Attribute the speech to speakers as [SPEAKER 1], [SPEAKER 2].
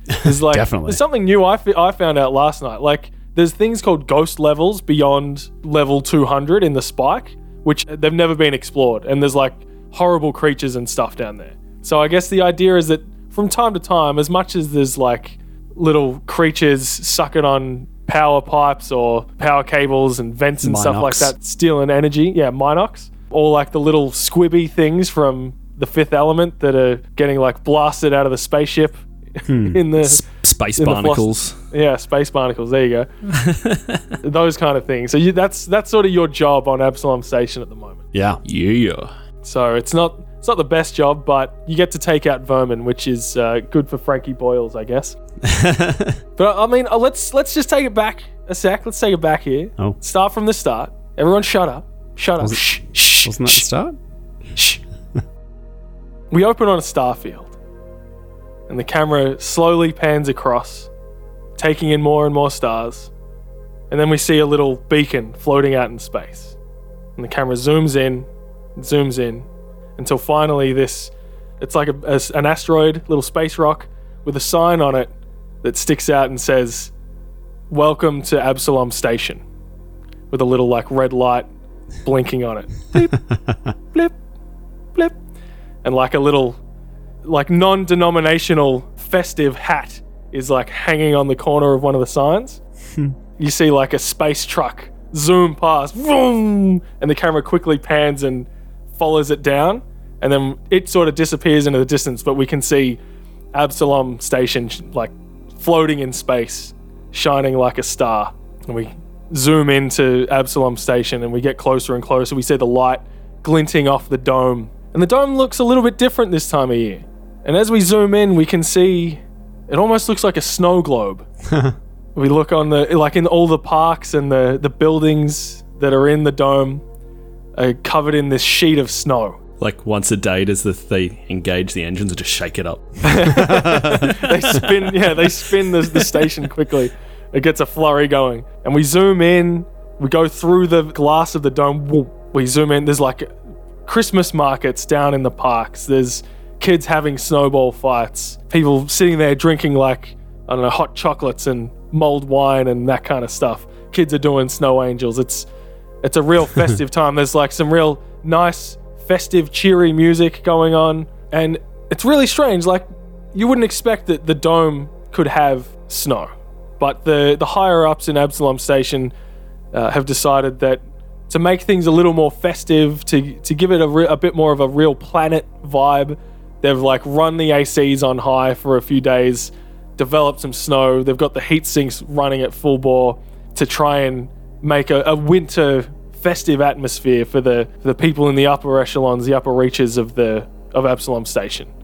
[SPEAKER 1] there's like
[SPEAKER 2] Definitely.
[SPEAKER 1] there's something new I fi- I found out last night. Like there's things called ghost levels beyond level 200 in the spike, which they've never been explored. And there's like horrible creatures and stuff down there. So I guess the idea is that from time to time, as much as there's like little creatures sucking on power pipes or power cables and vents and stuff like
[SPEAKER 3] Minox.
[SPEAKER 1] that, stealing energy. Yeah, Minox. Or like the little squibby things from the fifth element that are getting like blasted out of the spaceship
[SPEAKER 2] Hmm.
[SPEAKER 1] in the
[SPEAKER 3] S- space
[SPEAKER 1] In the
[SPEAKER 3] barnacles.
[SPEAKER 1] yeah, space barnacles. There you go. Those kind of things. So you, that's that's sort of your job on Absalom Station at the moment.
[SPEAKER 2] Yeah.
[SPEAKER 3] Yeah.
[SPEAKER 1] So it's not it's not the best job, but you get to take out vermin, which is uh, good for Frankie Boyles, I guess. but I mean, uh, let's let's just take it back a sec. Let's take it back here.
[SPEAKER 2] Oh.
[SPEAKER 1] Start from the start. Everyone, shut up. Shut up. Shh, shh,
[SPEAKER 2] Wasn't that the
[SPEAKER 1] shh,
[SPEAKER 2] start?
[SPEAKER 1] shh. we open on a starfield, and the camera slowly pans across, taking in more and more stars. And then we see a little beacon floating out in space. And the camera zooms in, zooms in, until finally this it's like a, a- an asteroid, little space rock, with a sign on it that sticks out and says, Welcome to Absalom Station, with a little like red light blinking on it. Blip, blip, blip. And like a little, like non denominational festive hat is like hanging on the corner of one of the signs. you see like a space truck zoom past, vroom, and the camera quickly pans and follows it down, and then it sort of disappears into the distance. But we can see Absalom Station sh- like floating in space, shining like a star. And we zoom into Absalom Station, and we get closer and closer. We see the light glinting off the dome, and the dome looks a little bit different this time of year. And as we zoom in, we can see it almost looks like a snow globe. we look on the like in all the parks and the the buildings that are in the dome are covered in this sheet of snow.
[SPEAKER 3] Like once a day, does the they engage the engines and just shake it up?
[SPEAKER 1] They spin, yeah, they spin the, the station quickly. It gets a flurry going, and we zoom in. We go through the glass of the dome. Whoop. We zoom in. There's like Christmas markets down in the parks. There's kids having snowball fights. People sitting there drinking like I don't know hot chocolates and mulled wine and that kind of stuff. Kids are doing snow angels. It's it's a real festive time. There's like some real nice, festive, cheery music going on. And it's really strange. Like, you wouldn't expect that the dome could have snow. But the, the higher ups in Absalom Station uh, have decided that to make things a little more festive, to, to give it a, re- a bit more of a real planet vibe, they've like run the ACs on high for a few days, developed some snow. They've got the heat sinks running at full bore to try and make a, a winter festive atmosphere for the for the people in the upper echelons, the upper reaches of the of Absalom Station.